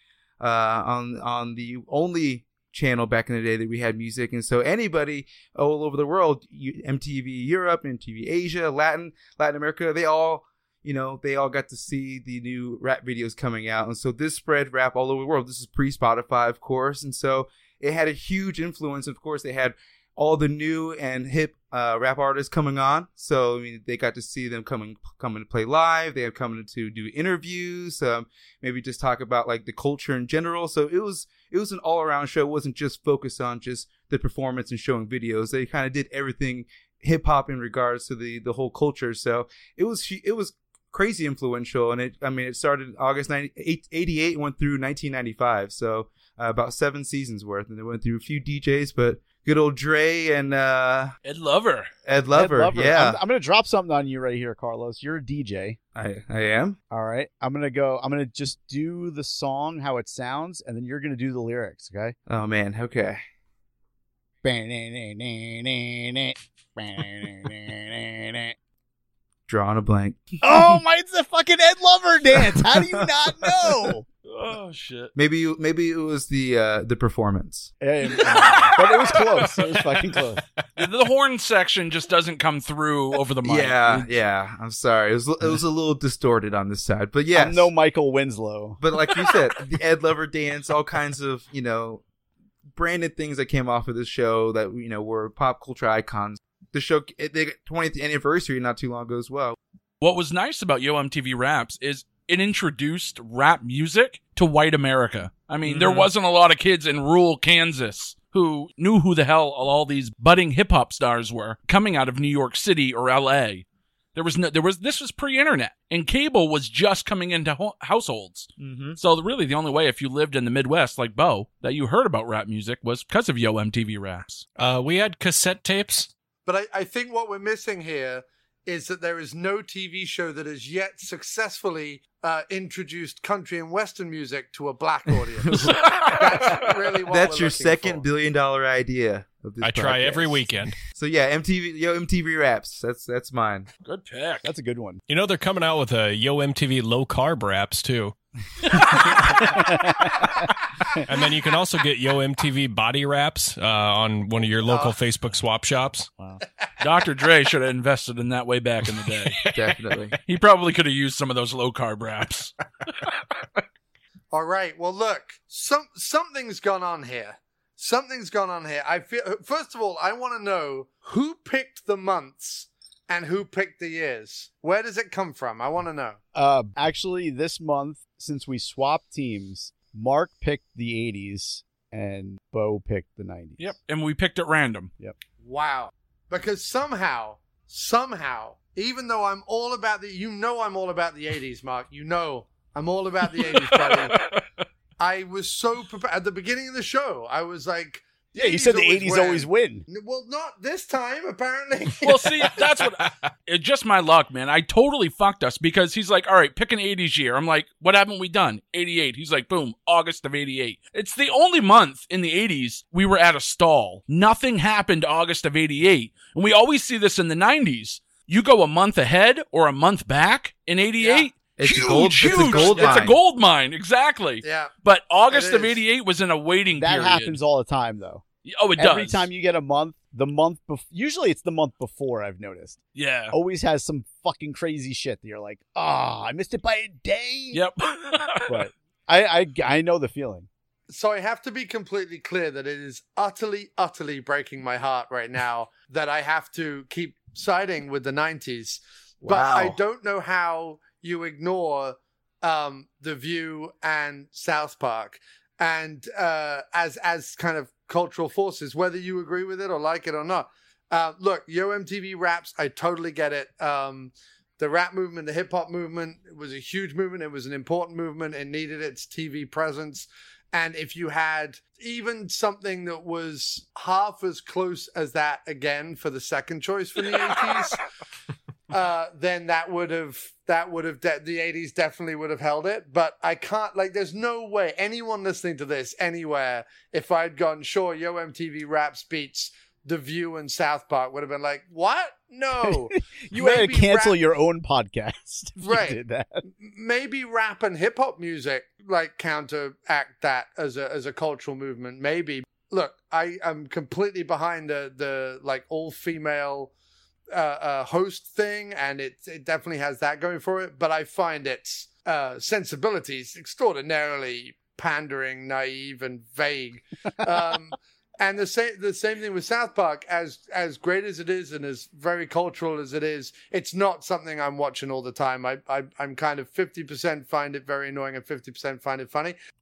uh, on on the only channel back in the day that we had music, and so anybody all over the world, MTV Europe, MTV Asia, Latin, Latin America, they all you know, they all got to see the new rap videos coming out. And so this spread rap all over the world. This is pre Spotify, of course. And so it had a huge influence. Of course, they had all the new and hip uh, rap artists coming on. So I mean, they got to see them coming coming to play live. They have coming to do interviews, um, maybe just talk about like the culture in general. So it was it was an all around show. It wasn't just focused on just the performance and showing videos. They kind of did everything hip hop in regards to the the whole culture. So it was it was crazy influential and it i mean it started august 90, 88 went through 1995 so uh, about seven seasons worth and they went through a few djs but good old dre and uh Ed Lover. ed lover, Ed Lover. yeah I'm, I'm going to drop something on you right here, Carlos. You're a DJ. i i am All right. I'm going to go, I'm going to just do the song, how it sounds, and then you're going to do the lyrics, okay? oh man okay drawing a blank oh my, it's the fucking Ed Lover dance. How do you not know? Oh shit. maybe you maybe it was the uh the performance but it was close. It was fucking close. The, the horn section just doesn't come through over the mic. yeah yeah i'm sorry it was it was a little distorted on this side but yes I'm no Michael Winslow. But like you said, the Ed Lover dance, all kinds of you know branded things that came off of this show that you know were pop culture icons. the show it, they got 20th anniversary not too long ago as well. What was nice about Yo MTV Raps is it introduced rap music to white America. I mean, there Mhm. wasn't a lot of kids in rural Kansas who knew who the hell all these budding hip hop stars were coming out of New York City or LA. There was no, there was, this was pre-internet and cable was just coming into ho- households. Mm-hmm. So really the only way if you lived in the Midwest like Beau that you heard about rap music was because of Yo MTV Raps. Uh, we had cassette tapes. But I, I think what we're missing here is that there is no TV show that has yet successfully uh, introduced country and western music to a black audience. That's really what That's your second for. billion dollar idea. Of this I try every weekend. So yeah, MTV, yo, MTV raps. That's that's mine. Good pick. That's a good one. You know they're coming out with a Yo MTV low carb raps too. and then you can also get Yo MTV body wraps uh, on one of your local Facebook swap shops. Wow. Dr. Dre should have invested in that way back in the day. Definitely. He probably could have used some of those low carb wraps. All right. Well, look, some something's gone on here. Something's gone on here. I feel. First of all, I want to know who picked the months and who picked the years. Where does it come from? I want to know. Uh, actually, this month, since we swapped teams, Marc picked the 80s and Beau picked the 90s. Yep. And we picked at random. Yep. Wow. Because somehow, somehow, even though I'm all about the, you know, I'm all about the 80s, Marc. You know, I'm all about the 80s, buddy. I was so prepared at the beginning of the show. I was like, Yeah, you said the 80s always win. Well, not this time, apparently. Well, see, that's what. It's just my luck, man. I totally fucked us because he's like, all right, pick an 80s year. I'm like, what haven't we done? 88. He's like, boom, August of 88. It's the only month in the 80s we were at a stall. Nothing happened August of 88. And we always see this in the 90s. You go a month ahead or a month back in 88. It's a huge, gold- it's a huge. gold It's a mine. gold mine, exactly. yeah. But August of 88 was in a waiting That period. That happens all the time, though. Oh, it Every does. Every time you get a month, the month bef- usually it's the month before. I've noticed yeah. always has some fucking crazy shit that you're like, ah, I missed it by a day. Yep. But I, I, I know the feeling. So I have to be completely clear that it is utterly, utterly breaking my heart right now that I have to keep siding with the 90s. Wow. But I don't know how you ignore um, The View and South Park and uh, as as kind of cultural forces, whether you agree with it or like it or not. Uh, look, Yo MTV raps, I totally get it. Um, the rap movement, the hip hop movement, it was a huge movement. It was an important movement. It needed its TV presence. And if you had even something that was half as close as that again for the second choice from the 80s, uh, then that would have that would have de- the 80s definitely would have held it. But I can't like there's no way anyone listening to this anywhere, if I'd gone sure Yo MTV raps beats The View and South Park would have been like, what? No. You had to cancel rap- your own podcast if Right. you did that. maybe rap and hip hop music like counteract that as a as a cultural movement. Maybe. Look, I am completely behind the the like all female uh, uh, host thing, and it it definitely has that going for it. But I find its uh, sensibilities extraordinarily pandering, naive, and vague. Um, and the same the same thing with South Park. As as great as it is, and as very cultural as it is, it's not something I'm watching all the time. I, I I'm kind of fifty percent find it very annoying, and fifty percent find it funny.